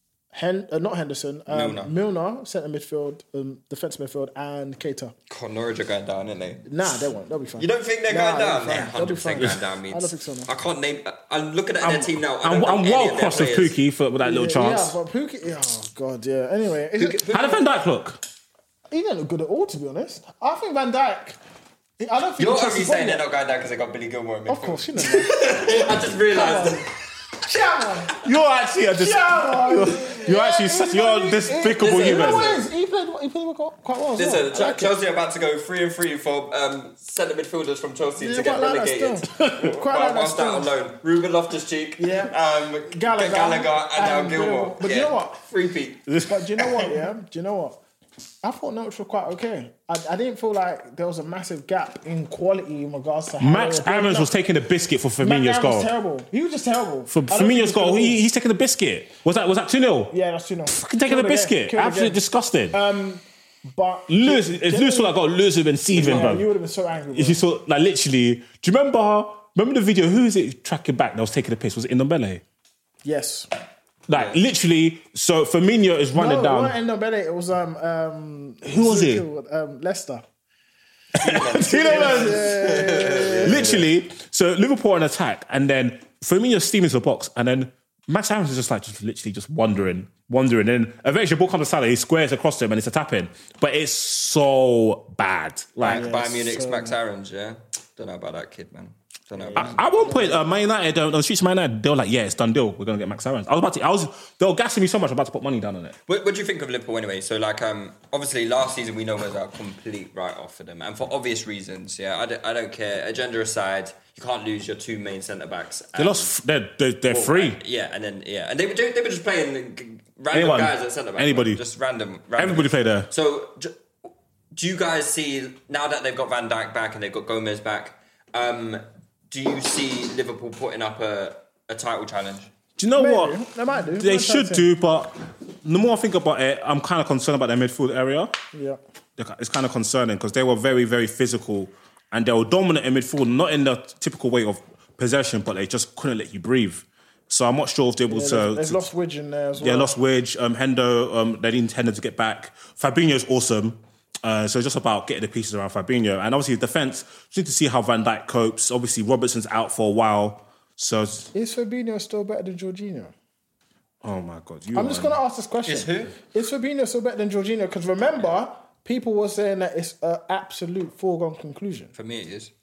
Hen, uh, not Henderson, um, Milner. Milner, centre midfield, um, defence midfield, and Keita. God, Norwich are going down, aren't they? Nah, they won't. They'll be fine. You don't think they're going Nah, they'll down? be They're fine. They'll be 100% fine. going down, means. I don't think so. No. I can't name. I'm looking at their team now. I I'm, don't I'm know any well of their crossed of players. Pookie for, for that little chance. Yeah, but Pookie. Oh god, yeah. Anyway, is it- How did Van Dijk look? he didn't look good at all, to be honest. I think Van Dijk. I don't think You're he's only Chelsea's saying player. they're not going down because they got Billy Gilmore in midfield. Of course, you know. that. I just realised. that. Come on. You're actually a dis- Yeah, man. you're, you're Yeah, actually he's such, you're not- a despicable listen, You know human. what it is? He played. He played quite well. As well. Listen, I like it. Chelsea are about to go three and three for um, centre midfielders from Chelsea Yeah, to get quite like that relegated. still. Quite like that whilst that still. alone, Ruben Loftus-Cheek, Yeah. um, Gallagher, Gallagher, Gallagher and now and Gilmore. Gilmour. But yeah. you know what? Three peat. But do you know what? Yeah, do you know what? I thought Norwich were quite okay. I, I didn't feel like there was a massive gap in quality in regards to. How Max they were playing. Aarons was taking the biscuit for Matt Firmino's Aaron goal. Was terrible. He was just terrible. For I don't think Firmino's he's goal, good at he, all. he's taking the biscuit. Was that was that two 0 yeah, that's you know. Fucking taking the biscuit. Absolutely disgusting. Uh, Um, But Lewis, if Lewis saw that goal, Lewis would have been seething, yeah, bro. you would have been so angry. If bro. you saw, like, literally, do you remember? Remember the video? Who is it tracking back that was taking the piss? Was it Indombele? Yes. Like, literally, so Firmino is running No, down. Oh, it wasn't Ndombele, It was um um. Who was it? Um, Leicester. You know what I'm saying? Literally, so Liverpool are on attack, and then Firmino's steaming to the box, and then Max Harris is just like, just literally just wandering, wandering. And eventually, the ball comes to Salah, he squares across to him, and it's a tap in. But it's so bad. Like, Bayern Munich's Max Aaron's, yeah? Don't know about that kid, man. Don't know about At one point, uh, Man United, uh, on the streets of Man United, they were like, yeah, it's done deal. We're going to get Max Aaron. I was about to, I was, they were gassing me so much, I was about to put money down on it. What, what do you think of Liverpool anyway? So, like, um, obviously last season we know was a complete write-off for them, and for obvious reasons. Yeah, I don't, I don't care. Agenda aside, you can't lose your two main centre backs. They lost, they're, they're, they're free. Yeah, and then yeah, and they were doing, they were just playing random Anyone. guys at centre back. Anybody. just random. random. Everybody played there. So, do, do you guys see now that they've got Van Dijk back and they've got Gomez back? Um, do you see Liverpool putting up a, a title challenge? Do you know Maybe. what? They might do. They Might try should to. do, but the more I think about it, I'm kind of concerned about their midfield area. Yeah. It's kind of concerning because they were very, very physical and they were dominant in midfield, not in the typical way of possession, but they just couldn't let you breathe. So I'm not sure if they were able Yeah, to. they've, they've to- lost Widge in there as well. yeah, lost Wedge. Um, Hendo, um, they need Hendo to get back. Fabinho's awesome. Uh, so it's just about getting the pieces around Fabinho. And obviously, defence, just need to see how Van Dijk copes. Obviously, Robertson's out for a while. So, it's- Is Fabinho still better than Jorginho? oh my God. You I'm just are- going to ask this question. Is who? Is Fabinho still better than Jorginho? Because remember, people were saying that it's an absolute foregone conclusion. For me, it is.